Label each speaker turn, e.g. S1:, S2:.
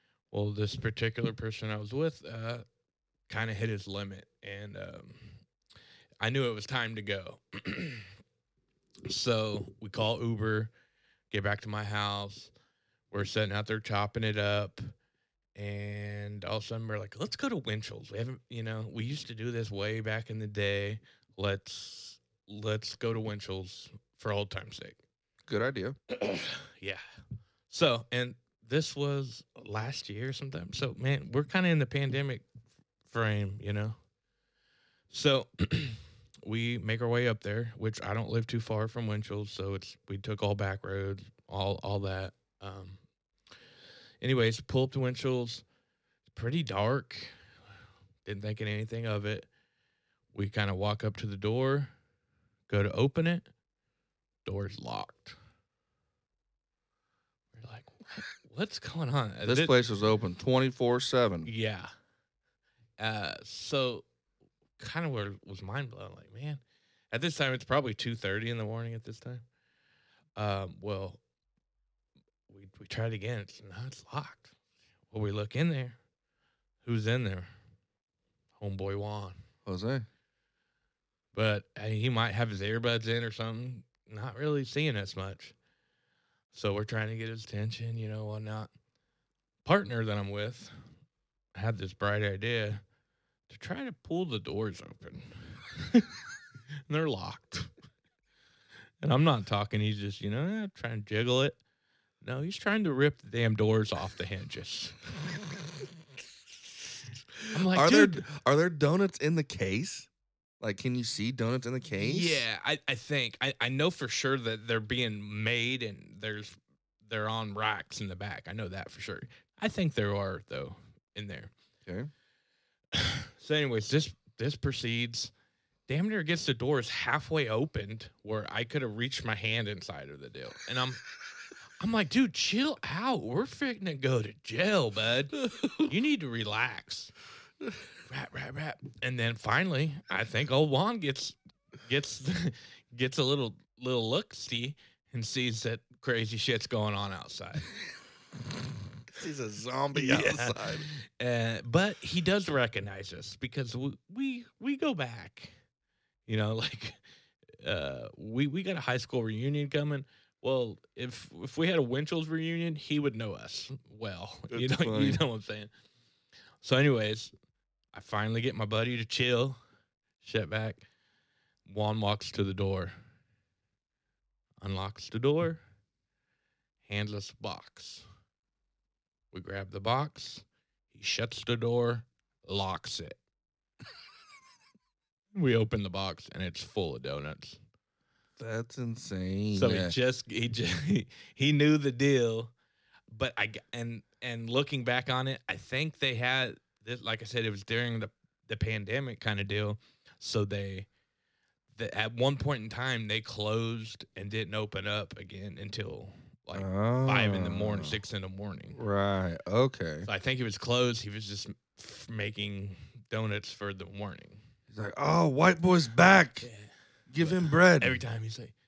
S1: Well, this particular person I was with, uh, kind of hit his limit, and um, I knew it was time to go. so we call Uber, get back to my house. We're sitting out there chopping it up and all of a sudden we're like, let's go to Winchell's. We haven't, you know, we used to do this way back in the day. Let's let's go to Winchell's for old time's sake.
S2: Good idea.
S1: yeah. So, and this was last year sometime. So, man, we're kind of in the pandemic frame, you know? So, we make our way up there, which I don't live too far from Winchell. So, it's, we took all back roads, all, all that. Um, anyways, pull up to Winchell's. Pretty dark. Didn't think anything of it. We kind of walk up to the door, go to open it. Door's locked. We're like, "What- what's going on? Uh,
S2: This
S1: thi-
S2: place was open 24 7.
S1: yeah. Uh, so kind of where was mind blown. Like, man, at this time it's probably two thirty in the morning. At this time, um, well, we we tried again. It's no, it's locked. Well, we look in there. Who's in there? Homeboy Juan.
S2: Jose.
S1: But uh, he might have his earbuds in or something. Not really seeing us much. So we're trying to get his attention, you know, whatnot. Partner that I'm with had this bright idea to try to pull the doors open. and they're locked. And I'm not talking, he's just, you know, eh, trying to jiggle it. No, he's trying to rip the damn doors off the hinges. I'm like,
S2: are
S1: dude,
S2: there are there donuts in the case? Like, can you see donuts in the case?
S1: Yeah, I, I think I, I know for sure that they're being made and there's they're on racks in the back. I know that for sure. I think there are though in there.
S2: Okay.
S1: So, anyways, this this proceeds. Damn near gets the doors halfway opened where I could have reached my hand inside of the deal, and I'm. I'm like, dude, chill out. We're fitting to go to jail, bud. You need to relax. Rap, rap, rap. And then finally, I think old Juan gets gets gets a little little look see and sees that crazy shit's going on outside.
S2: He's a zombie
S1: Yeah.
S2: outside.
S1: Uh, but he does recognize us because we we, we go back. You know, like uh, we we got a high school reunion coming. Well, if if we had a Winchell's reunion, he would know us well. you know,
S2: That's funny.
S1: you know what I'm saying. So, anyways, I finally get my buddy to chill, shut back. Juan walks to the door, unlocks the door, hands us a box. We grab the box. He shuts the door, locks it. we open the box and it's full of donuts.
S2: That's insane.
S1: So he just he just he knew the deal, but I g- and and looking back on it, I think they had this. Like I said, it was during the the pandemic kind of deal, so they. The, at one point in time, they closed and didn't open up again until like five in the morning,
S2: Oh,
S1: six in the morning.
S2: Right. Okay.
S1: So I think it was closed. He was just f- making donuts for the morning.
S2: He's like, oh, white boy's back. Give him bread.
S1: Every time he's like,